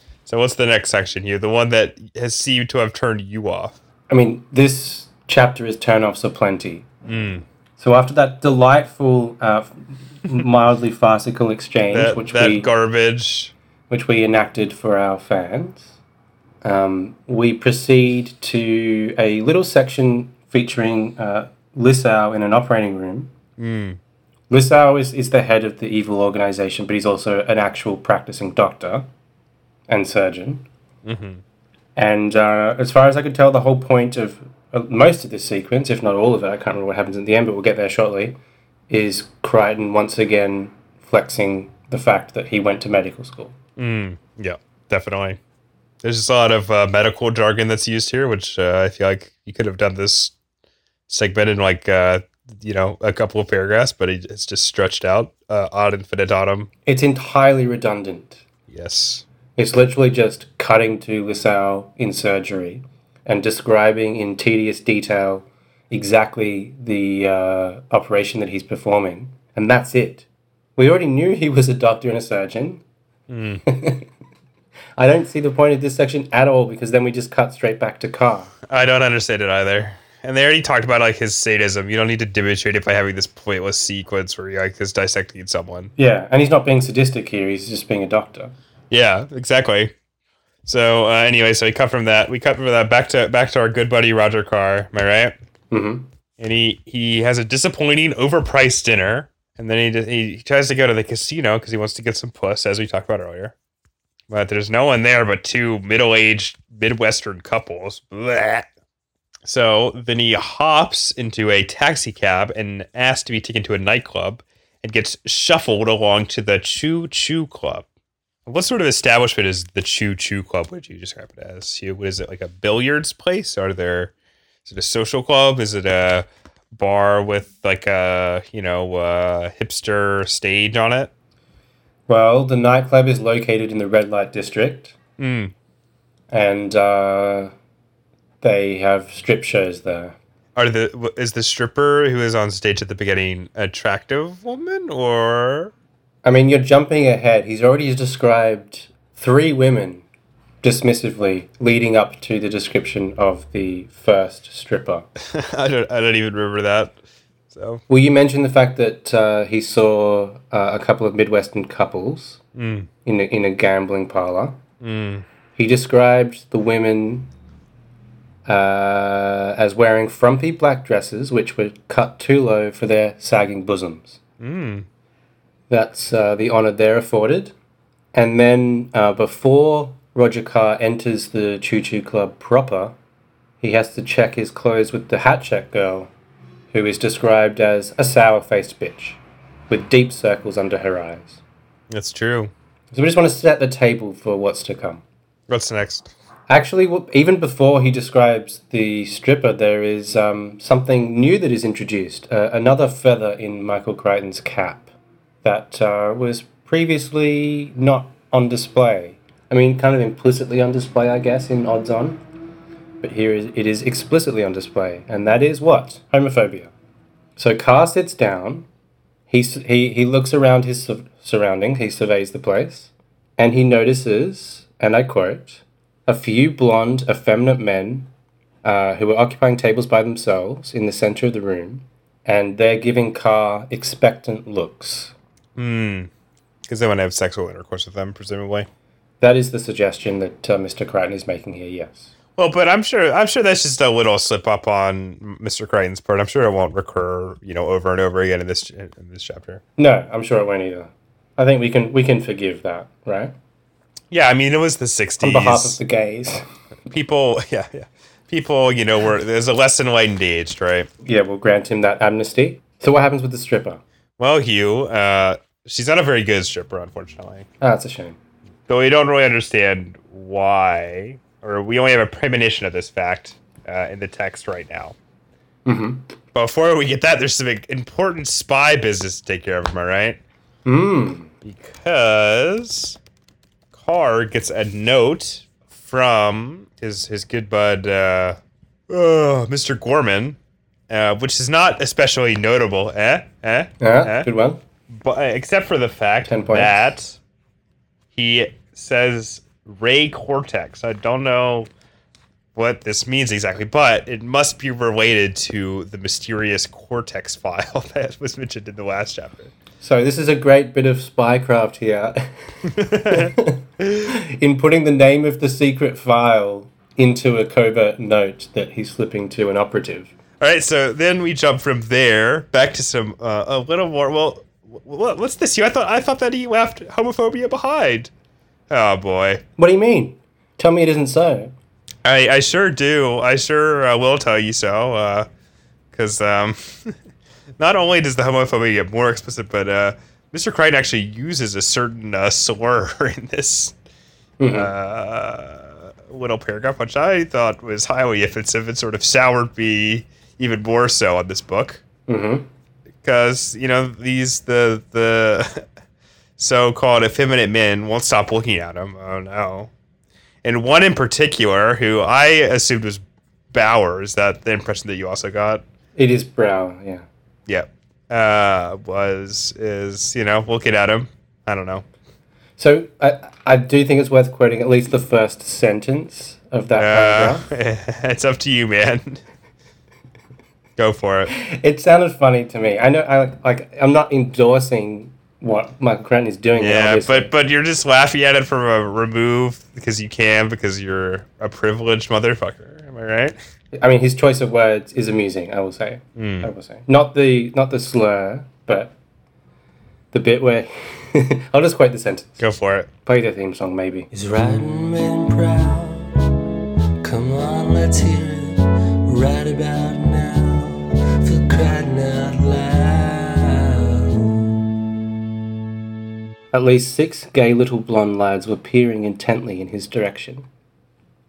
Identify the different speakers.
Speaker 1: so what's the next section here? The one that has seemed to have turned you off.
Speaker 2: I mean, this chapter is turn-offs aplenty. So after that delightful, uh, mildly farcical exchange,
Speaker 1: That,
Speaker 2: which
Speaker 1: that
Speaker 2: we
Speaker 1: garbage.
Speaker 2: which we enacted for our fans, um, we proceed to a little section featuring uh, Lissau in an operating room.
Speaker 1: Mm.
Speaker 2: Lissau is, is the head of the evil organization, but he's also an actual practicing doctor and surgeon. And uh, as far as I could tell, the whole point of most of this sequence, if not all of it, I can't remember what happens at the end, but we'll get there shortly, is Crichton once again flexing the fact that he went to medical school.
Speaker 1: Mm, yeah, definitely. There's just a lot of uh, medical jargon that's used here, which uh, I feel like you could have done this segment in like uh, you know a couple of paragraphs, but it's just stretched out uh, ad infinitum.
Speaker 2: It's entirely redundant.
Speaker 1: Yes.
Speaker 2: It's literally just cutting to Lissau in surgery and describing in tedious detail exactly the uh, operation that he's performing. And that's it. We already knew he was a doctor and a surgeon. I don't see the point of this section at all because then we just cut straight back to Carr.
Speaker 1: I don't understand it either. And they already talked about like his sadism. You don't need to demonstrate it by having this pointless sequence where he like is dissecting someone.
Speaker 2: Yeah, and he's not being sadistic here, he's just being a doctor.
Speaker 1: Yeah, exactly. So uh, anyway, so we cut from that. We cut from that back to back to our good buddy Roger Carr. Am I right?
Speaker 2: hmm
Speaker 1: And he he has a disappointing, overpriced dinner, and then he just, he tries to go to the casino because he wants to get some puss, as we talked about earlier. But there's no one there but two middle-aged Midwestern couples. Blech. So then he hops into a taxi cab and asks to be taken to a nightclub and gets shuffled along to the Choo Choo Club. What sort of establishment is the Choo Choo Club? Would you describe it as? What is it like a billiards place? Are there? Is it a social club? Is it a bar with like a you know uh, hipster stage on it?
Speaker 2: Well, the nightclub is located in the red light district,
Speaker 1: Mm.
Speaker 2: and uh, they have strip shows there.
Speaker 1: Are the is the stripper who is on stage at the beginning attractive woman or?
Speaker 2: I mean, you're jumping ahead. He's already described three women dismissively leading up to the description of the first stripper.
Speaker 1: I don't I don't even remember that. So
Speaker 2: Well, you mentioned the fact that uh, he saw uh, a couple of Midwestern couples
Speaker 1: mm.
Speaker 2: in a, in a gambling parlor.
Speaker 1: Mm.
Speaker 2: He described the women uh, as wearing frumpy black dresses, which were cut too low for their sagging bosoms.
Speaker 1: Mm.
Speaker 2: That's uh, the honor they're afforded. And then uh, before Roger Carr enters the Choo Choo Club proper, he has to check his clothes with the hat check girl, who is described as a sour faced bitch with deep circles under her eyes.
Speaker 1: That's true.
Speaker 2: So we just want to set the table for what's to come.
Speaker 1: What's next?
Speaker 2: Actually, even before he describes the stripper, there is um, something new that is introduced. Uh, another feather in Michael Crichton's cap that uh, was previously not on display. I mean, kind of implicitly on display, I guess, in Odds On. But here it is explicitly on display, and that is what? Homophobia. So Carr sits down. He, he, he looks around his sur- surrounding. He surveys the place and he notices, and I quote, a few blonde, effeminate men uh, who were occupying tables by themselves in the center of the room and they're giving Carr expectant looks.
Speaker 1: Hmm. Because they want to have sexual intercourse with them, presumably.
Speaker 2: That is the suggestion that uh, Mr. Crichton is making here, yes.
Speaker 1: Well, but I'm sure I'm sure that's just a little slip up on Mr. Crichton's part. I'm sure it won't recur, you know, over and over again in this in this chapter.
Speaker 2: No, I'm sure it won't either. I think we can we can forgive that, right?
Speaker 1: Yeah, I mean, it was the '60s.
Speaker 2: On behalf of the gays.
Speaker 1: people, yeah, yeah, people, you know, were there's a less enlightened age, right?
Speaker 2: Yeah, we'll grant him that amnesty. So what happens with the stripper?
Speaker 1: Well, Hugh, uh, she's not a very good stripper, unfortunately.
Speaker 2: Ah, that's a shame.
Speaker 1: So we don't really understand why, or we only have a premonition of this fact uh, in the text right now.
Speaker 2: Mm-hmm.
Speaker 1: Before we get that, there's some important spy business to take care of. Am I right?
Speaker 2: Mm.
Speaker 1: Because Carr gets a note from his his good bud, uh, uh, Mr. Gorman, uh, which is not especially notable, eh? Eh?
Speaker 2: Yeah,
Speaker 1: eh?
Speaker 2: good one.
Speaker 1: but except for the fact that he says Ray Cortex. I don't know what this means exactly, but it must be related to the mysterious Cortex file that was mentioned in the last chapter.
Speaker 2: So this is a great bit of spycraft here. in putting the name of the secret file into a covert note that he's slipping to an operative.
Speaker 1: All right, so then we jump from there back to some uh, a little more. Well, wh- what's this? You? I thought I thought that he left homophobia behind. Oh boy.
Speaker 2: What do you mean? Tell me it isn't so.
Speaker 1: I, I sure do. I sure uh, will tell you so. Because um, not only does the homophobia get more explicit, but uh, Mr. Crichton actually uses a certain uh, slur in this uh, little paragraph, which I thought was highly offensive and sort of soured me even more so on this book.
Speaker 2: Mm-hmm.
Speaker 1: Because you know these the the so-called effeminate men won't stop looking at him. Oh no! And one in particular, who I assumed was Bauer, is that the impression that you also got?
Speaker 2: It is Brow, yeah.
Speaker 1: Yeah. Uh, was is you know looking at him. I don't know.
Speaker 2: So I, I do think it's worth quoting at least the first sentence of that
Speaker 1: Uh,
Speaker 2: paragraph.
Speaker 1: it's up to you, man. Go for it.
Speaker 2: It sounded funny to me. I know, I like. I'm not endorsing what Michael Crichton is doing.
Speaker 1: Yeah,
Speaker 2: obviously.
Speaker 1: but but you're just laughing at it from a remove because you can because you're a privileged motherfucker. Am I right?
Speaker 2: I mean, his choice of words is amusing. I will say.
Speaker 1: Hmm.
Speaker 2: I will say. Not the not the slur, but the bit where I'll just quote the sentence.
Speaker 1: Go for it.
Speaker 2: Play the theme song, maybe.
Speaker 3: Is riding men proud? Come on, let's hear it right about
Speaker 2: At least six gay little blonde lads were peering intently in his direction.